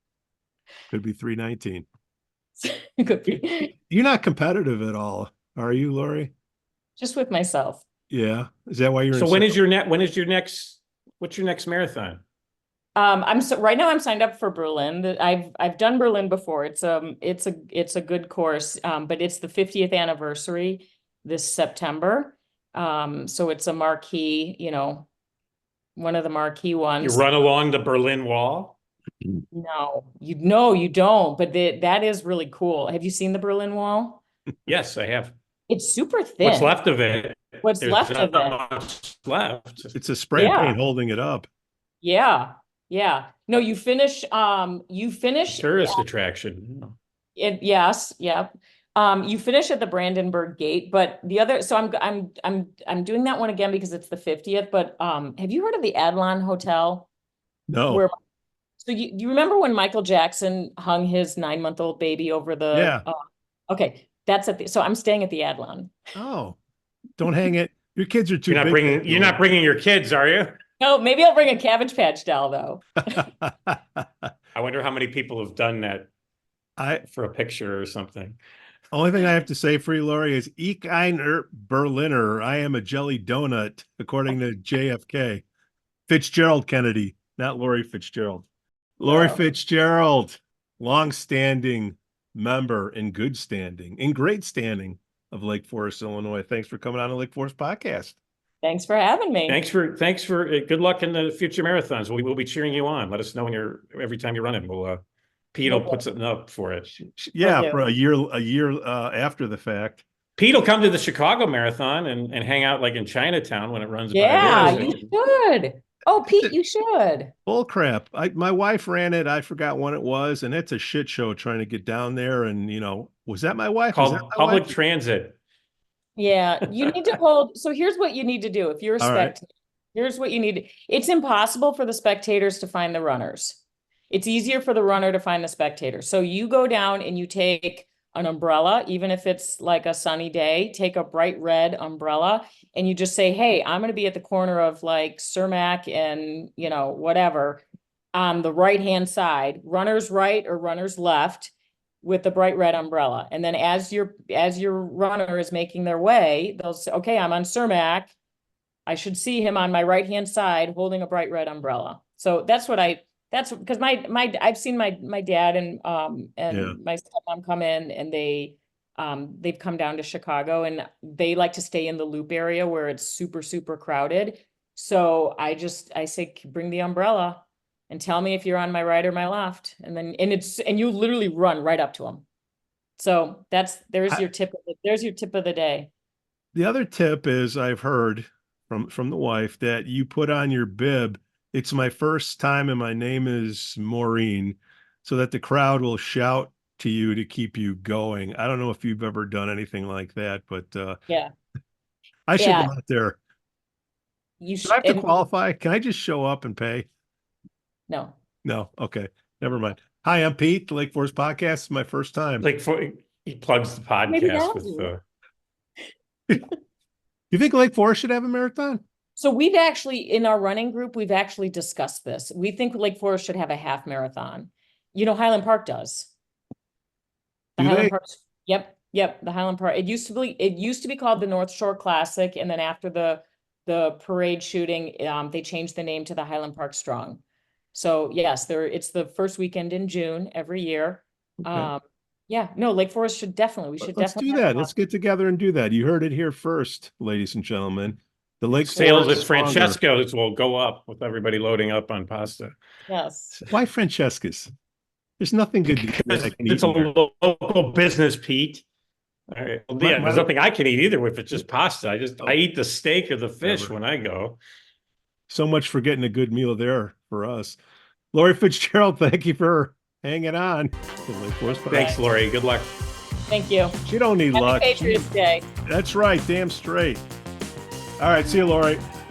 Could be three nineteen. It could be, You're not competitive at all, are you, Lori? just with myself. Yeah. Is that why you're? So in when sec- is your net, when is your next, what's your next marathon? Um, I'm so, right now I'm signed up for Berlin. The- I've, I've done Berlin before. It's, um, it's a, it's a good course. Um, but it's the fiftieth anniversary this September. Um, so it's a marquee, you know, one of the marquee You ones. run along the Berlin Wall? No, you, no, you don't, but the, that is really cool. Have you seen the Berlin Wall? Yes, I have. It's super thin. What's left of it? What's There's left of not it. much Left. It's a spray Yeah. paint holding it up. Yeah, yeah. No, you finish, um, you finish Tourist attraction. It, yes, yep. Um, you finish at the Brandenburg Gate, but the other, so I'm, g- I'm, I'm, I'm doing that one again because it's the fiftieth, but, um, have you heard of the Adlon Hotel? No. Where, so you, you remember when Michael Jackson hung his nine-month-old baby over the? Yeah. uh, Okay, that's at the, so I'm staying at the Adlon. Oh, don't hang it. Your kids are too You're not big. bringing, you're not bringing your kids, are you? No, Oh, maybe I'll bring a Cabbage Patch doll though. I wonder how many people have done that I, for a picture or something. only thing I have to say for you, Lori, is ich ein Er- Berliner. I am a jelly donut, according to JFK. Fitzgerald Kennedy, not Lori Fitzgerald. Lori Wow. Fitzgerald, longstanding member in good standing, in great standing of Lake Forest, Illinois. Thanks for coming on the Lake Forest podcast. Thanks for having me. Thanks for, thanks for, uh, good luck in the future marathons. We will be cheering you on. Let us know when you're, every time you're running, we'll, uh, Pete will put something up for it. Yeah, you. for a year, a year uh, after the fact. Pete will come to the Chicago Marathon and, and hang out like in Chinatown when it runs. by Yeah, there. you should. Oh, Pete, you should. Bull crap. I, my wife ran it. I forgot when it was, and it's a shit show trying to get down there. And you know, was that my wife? Was Called that my public wife? transit. Yeah, you need to hold, so here's what you need to do if you're a All right. spectator. Here's what you need. It's impossible for the spectators to find the runners. It's easier for the runner to find the spectator. So you go down and you take an umbrella, even if it's like a sunny day, take a bright red umbrella and you just say, "Hey, I'm going to be at the corner of like Cermak and, you know, whatever on the right-hand side, runner's right or runner's left." with the bright red umbrella. And then as your, as your runner is making their way, they'll say, okay, I'm on Cermak. I should see him on my right-hand side holding a bright red umbrella. So that's what I, that's because my, my, I've seen my, my dad and, um, Yeah. and my stepmom come in and they, um, they've come down to Chicago and they like to stay in the loop area where it's super, super crowded. So I just, I say, "C- bring the umbrella and tell me if you're on my right or my left. And then, and it's, and you literally run right up to them. So that's, there's I- your tip, of the- there's your tip of the day. The other tip is I've heard from from the wife that you put on your bib. It's my first time, and my name is Maureen, so that the crowd will shout to you to keep you going. I don't know if you've ever done anything like that, but uh, Yeah. I should Yeah. go out there. You Do I have to should, qualify? Can I just show up and pay? no, No. Okay. Never mind. Hi, I'm Pete, the Lake Forest Podcast. It's my first time. Like for, he plugs the Maybe that'll podcast with do it. the. you think Lake Forest should have a marathon? so we've actually, in our running group, we've actually discussed this. We think Lake Forest should have a half marathon. You know, Highland Park does. The Do Highland they? Parks- Yep, yep, the Highland Park. It used to be, it used to be called the North Shore Classic, and then after the, the parade shooting, um, they changed the name to the Highland Park Strong. So yes, there, it's the first weekend in June every year. Okay. Um, yeah, no, Lake Forest should definitely, we should Let's definitely. do have a that. half. Let's get together and do that. You heard it here first, ladies and gentlemen. The Lake Sales Forest at Stronger- Francesco's will go up with everybody loading up on pasta. Yes, Why Francesca's? There's nothing good. to eat that I can eat It's a in there. lo- local business, Pete. All right. Well, My- yeah, there's my- nothing I can eat either if it's just pasta. I just, I eat the steak or the fish Whatever. when I go. So much for getting a good meal there for us. Lori Fitzgerald, thank you for hanging on. The Lake Forest Thanks, Podcast. Lori. Good luck. thank you. She don't need Happy luck. Patriots Day. That's right. Damn straight. All right. See you, Lori.